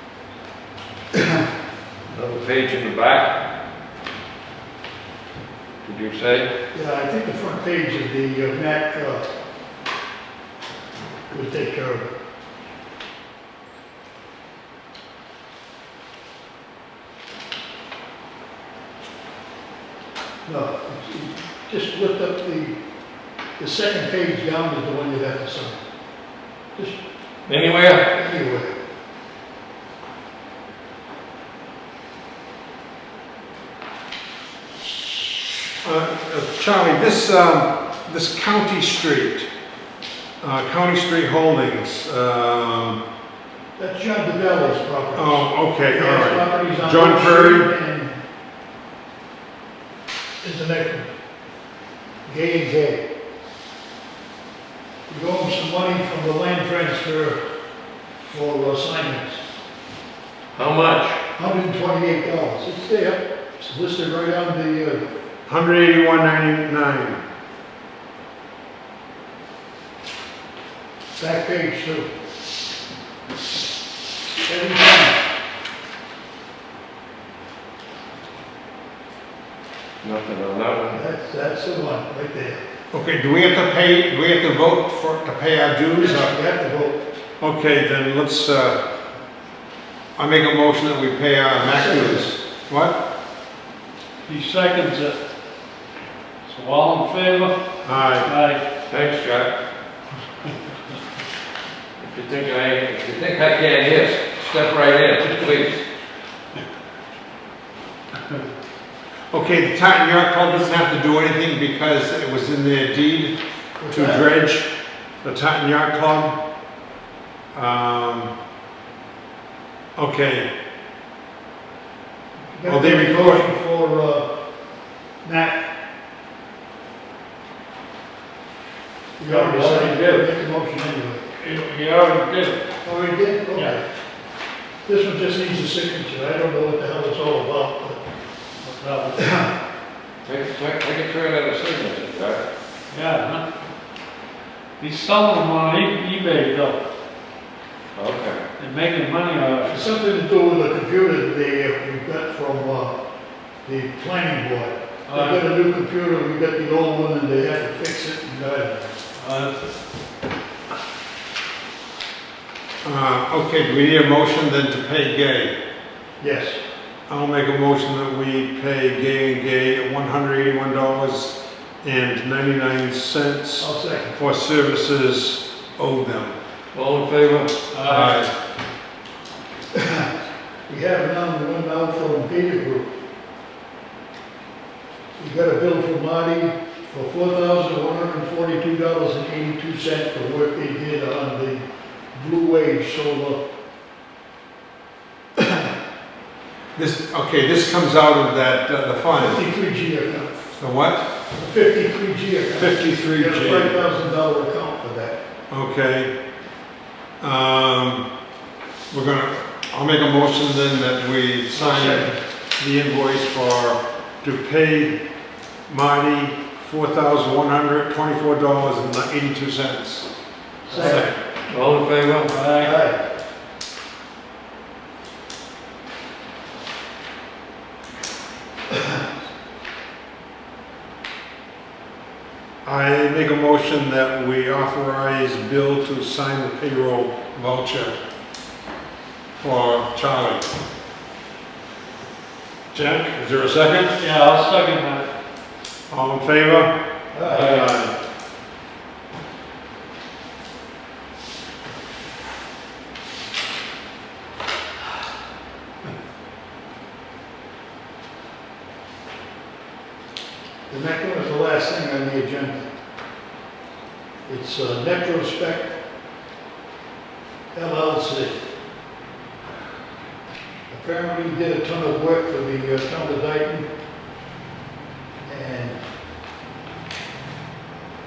Another page in the back. Did you say? Yeah, I think the front page of the uh, Mac uh, will take care of it. No, it's- just lift up the, the second page down is the one you have to sign. Just Anywhere? anyway. Uh, uh, Charlie, this, um, this County Street, uh, County Street Holdings, um, That's John DeVal's property. oh, okay, all Yeah, right. properties on John Oak Prairie. Street and- Is the next one. Gay and Gay. We owe them some money from the land transfer for assignments, How much? hundred and twenty-eight dollars, it's there, it's listed right on the, uh, Hundred eighty-one ninety-nine. back page too. Every time, Nothing on that one. that's, that's the one, right there. Okay, do we have to pay, do we have to vote for, to pay our You dues? or- have to vote, Okay, then let's, uh, I make a motion that we pay our MAC dues. What? He seconds it. So all in favor? Aye. Aye. Thanks, Jack. If you think I, if you think I can't hear, step right in, please. Okay, the town, your club doesn't have to do anything because it was in their deed? What's to that? dredge the Totten Yacht Club. Um, okay, Got Oh, they the record. motion For, uh, Matt. We already Yeah, we already said, did. make the motion anyway. You you already did it. Already Oh, did? Yeah. Okay. This one just needs a signature, I don't know what the hell it's all about, but That was- Take, take, take a turn at the signature, Jack. Yeah, huh? He's selling them on E- eBay though, Okay. and making money off it's something to do with the computer that we got from, uh, the planning board. it. They Uh, got a new computer, we got the old one, and they had to fix it and guide it. uh, uh, okay, do we need a motion then to pay Gay? Yes, I'll make a motion that we pay Gay and Gay one hundred eighty-one dollars and ninety-nine cents I'll second. for services owed them. All in favor? uh, We have now, we went out from Peter Group. We got a bill from Marty for four thousand one hundred and forty-two dollars and eighty-two cents for work they did on the Blue Wave solar. This, okay, this comes out of that, uh, the fund, Fifty-three G account, the what? fifty-three G account. Fifty-three We got a five G, thousand dollar account for that. okay. Um, we're gonna, I'll make a motion then that we sign the invoice for, to pay Marty four thousand one hundred twenty-four dollars and eighty-two cents. Second. All in favor? uh, Aye. I make a motion that we authorize Bill to sign the payroll voucher for Charlie. Jack, is there a second? yeah, I'll second that. All in favor? Aye. The next one is the last thing on the agenda. It's uh, Necrospect LLC. Apparently did a ton of work for the uh, town of Dayton. And